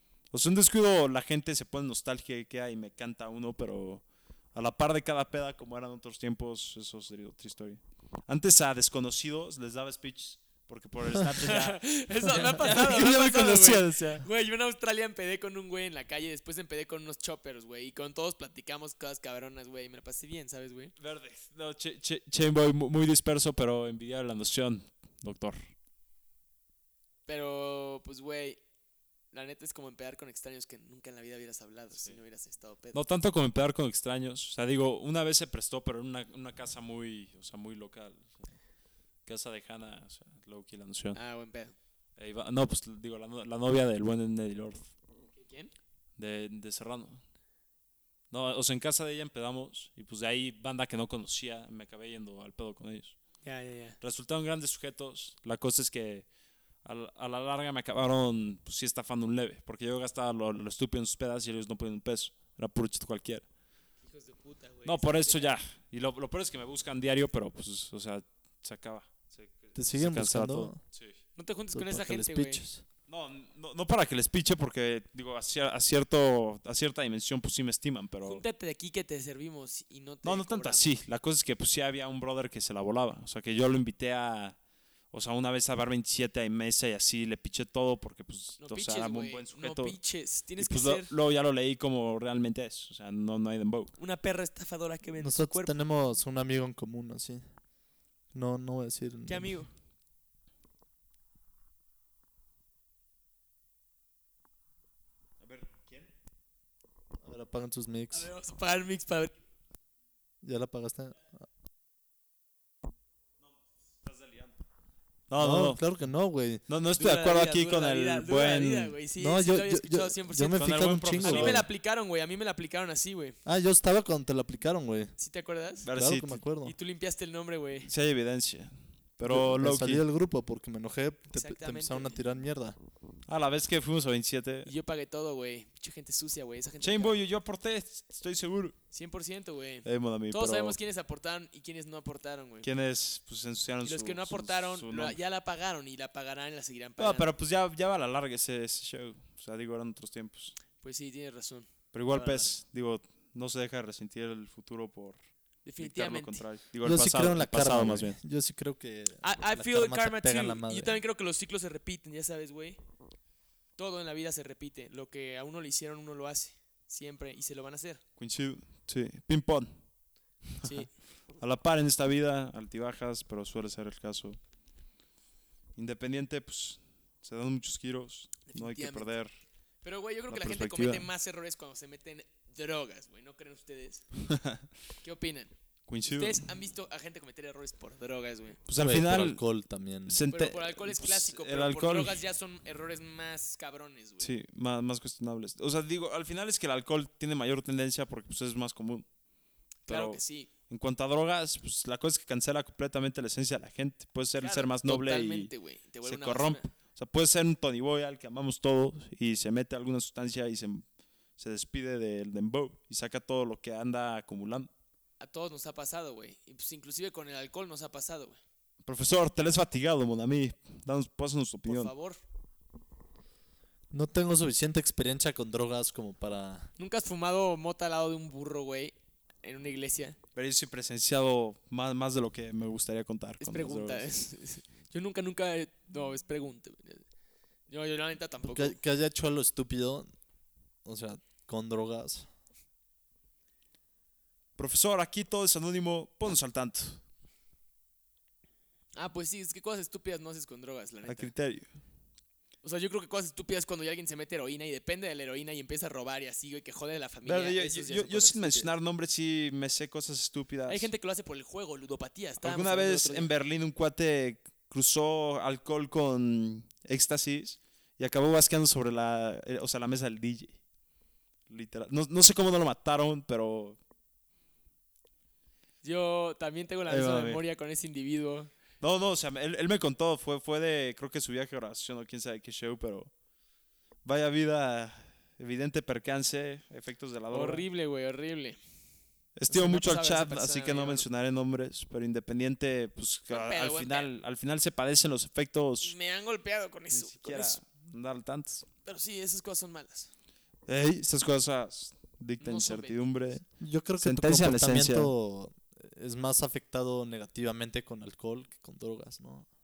O sea, un descuido, la gente se pone nostálgica y me canta uno, pero a la par de cada peda, como eran otros tiempos, eso sería otra historia. Antes a desconocidos les daba speech, porque por el Snapchat ya- Eso me ha pasado. Yo me ha ya me pasado, conocía, güey. o sea. Güey, yo en Australia empedé con un güey en la calle, después empedé con unos choppers, güey. Y con todos platicamos cosas cabronas, güey. Y me la pasé bien, ¿sabes, güey? Verde. No, Che- Che- Chainboy, mu- muy disperso, pero envidiable la noción, doctor. Pero, pues, güey, la neta es como empedar con extraños que nunca en la vida hubieras hablado si no hubieras estado pedo. No tanto como empezar con extraños. O sea, digo, una vez se prestó, pero en una, una casa muy, o sea, muy local. O sea, casa de Hannah, o sea, Loki, la noción. Ah, buen pedo. Eh, iba- no, pues digo, la, no- la novia del buen Neddy Lord, ¿Quién? de, de Serrano. No, o sea, en casa de ella empezamos y pues de ahí banda que no conocía, me acabé yendo al pedo con ellos. Ya, ya, ya. Resultaron grandes sujetos. La cosa es que a la, a la larga me acabaron, pues sí, estafando un leve, porque yo gastaba lo, lo estúpido en sus pedas y ellos no ponían un peso. Era puro chiste cualquiera. Hijos de puta, güey. No, por eso ya. Y lo, lo peor es que me buscan diario, pero pues, o sea, se acaba. Se, ¿Te siguen se cancela buscando? todo. Sí. No te juntes Pues, con esa para que les gente, güey. piches. No, no, no para que les piche, porque digo, a, cier- a cierto, a cierta dimensión, pues sí me estiman, pero. Júntate de aquí que te servimos y no te No, no tanto cobramos. así. La cosa es que pues sí había un brother que se la volaba. O sea, que yo lo invité a. O sea, una vez a bar 27 a mesa y así le piché todo porque, pues, No o piches, sea, era güey. un buen sujeto. No piches. y Tienes pues que lo- ser luego ya lo leí como realmente es. O sea, no, no hay dembow. una perra estafadora que vende pues, su Nosotros cuerpo. tenemos un amigo en común, así. No, no voy a decir. ¿Qué nombres. amigo? A ver, apagan sus A mix. ver, vamos a pagar el mix para ver. ¿Ya la apagaste? No, no, no. Claro que no, güey. No, no estoy de acuerdo aquí con el buen. no, no, yo, yo- lo había yo- escuchado yo- 100%. yo me Con el fijan buen un chingo. A mí me güey. la aplicaron, güey. A mí me la aplicaron así, güey. Ah, yo estaba cuando te la aplicaron, güey. ¿Sí te acuerdas? A ver Claro si- que me acuerdo. Y tú limpiaste el nombre, güey. si hay evidencia. Yo Pero me Loki. salí del grupo porque me enojé. Te, te Exactamente. empezaron a tirar mierda. A la vez que fuimos a 27. Y yo pagué todo, güey. Mucha gente sucia, güey. Esa gente. Chainboy, yo- yo aporté, estoy seguro. 100%, güey. Eh, mon ami, Todos pero sabemos quiénes aportaron y quiénes no aportaron, güey. quiénes pues ensuciaron Y los su- que no su- aportaron su lo- nombre. ya la pagaron y la pagarán y la seguirán pagando. No, pero pues ya, ya va a la larga ese, ese show. O sea, digo, eran otros tiempos. Pues sí, tienes razón. Pero igual, Ahora- PES, digo, no se deja de resentir el futuro por dictar lo Definitivamente. contrario. Digo, yo el sí pasado, creo en el la pasado karma. más güey. bien. Yo sí creo I, que. I la feel karma te karma pega en too. la Yo madre. también creo que los ciclos se repiten, ya sabes, güey. Todo en la vida se repite. Lo que a uno le hicieron, uno lo hace. Siempre. Y se lo van a hacer. Coincido, sí. Ping-pong. Sí. A la par en esta vida, altibajas, pero suele ser el caso. Independiente, pues se dan muchos giros. No hay que Definitivamente. perder. Pero, güey, yo creo La que la gente perspectiva. comete más errores cuando se meten drogas, güey. ¿No creen ustedes? ¿Qué opinan? Coincido. Ustedes han visto a gente cometer errores por drogas, güey. Pues al Güey, por final. alcohol también. se ente- Pero por alcohol es pues, clásico, el pero por alcohol- drogas ya son errores más cabrones, güey. Sí, más, más cuestionables. O sea, digo, al final es que el alcohol tiene mayor tendencia porque pues, es más común. claro Pero que sí. En cuanto a drogas, pues la cosa es que cancela completamente la esencia de la gente. Puede ser Claro, el ser más noble Totalmente, y. güey. Te se vuelve una basura. corrompe. O sea, puede ser un Tony Boy al que amamos todos y se mete alguna sustancia y se, se despide del dembow y saca todo lo que anda acumulando. A todos nos ha pasado, güey. Y pues inclusive con el alcohol nos ha pasado, güey. Profesor, te lees fatigado, Monami. Danos, pásanos tu Por opinión. favor. No tengo suficiente experiencia con drogas como para. ¿Nunca has fumado mota al lado de un burro, güey? En una iglesia. Pero yo sí he presenciado más, más de lo que me gustaría contar. Es con las pregunta. drogas. es- es- yo nunca, nunca. he- No, es pregunta. güey. Yo, yo la neta tampoco. Que, que haya hecho a lo estúpido. O sea, con drogas. Profesor, aquí todo es anónimo. Ponnos al tanto. Ah, pues sí, es que cosas estúpidas no haces con drogas, la A neta. criterio. O sea, yo creo que cosas estúpidas es cuando ya alguien se mete heroína y depende de la heroína y empieza a robar y así, güey, que jode a la familia. Verde, yo, Eso yo- ya yo- son yo cosas sin estúpidas. mencionar nombres sí me sé cosas estúpidas. Hay gente que lo hace por el juego, ludopatía. estábamos Alguna hablando el vez otro en día. Berlín un cuate cruzó alcohol con éxtasis y acabó basqueando sobre la, eh, o sea, la mesa del DJ. Literal. No, no sé cómo no lo mataron, pero... Yo también tengo la Ahí va, misma a ver. memoria con ese individuo. No, no, o sea, él, él me contó, fue, fue de, creo que su viaje a oración o quién sabe qué show, pero... Vaya vida, evidente percance, efectos de la droga. Horrible, güey, horrible. Estimo O sea, no pues, mucho al pasaba esa chat, así persona, que no amigo. mencionaré nombres, pero Independiente, pues Buen a- pedo, al buen final, al final se padecen los efectos Me han golpeado con ni eso. con siquiera eso. andar al tanto. Pero sí, esas cosas son malas. Ey, estas cosas dictan No son incertidumbre. Yo creo que Sentencia en tu esencia. comportamiento es más afectado negativamente con alcohol que con drogas, ¿no?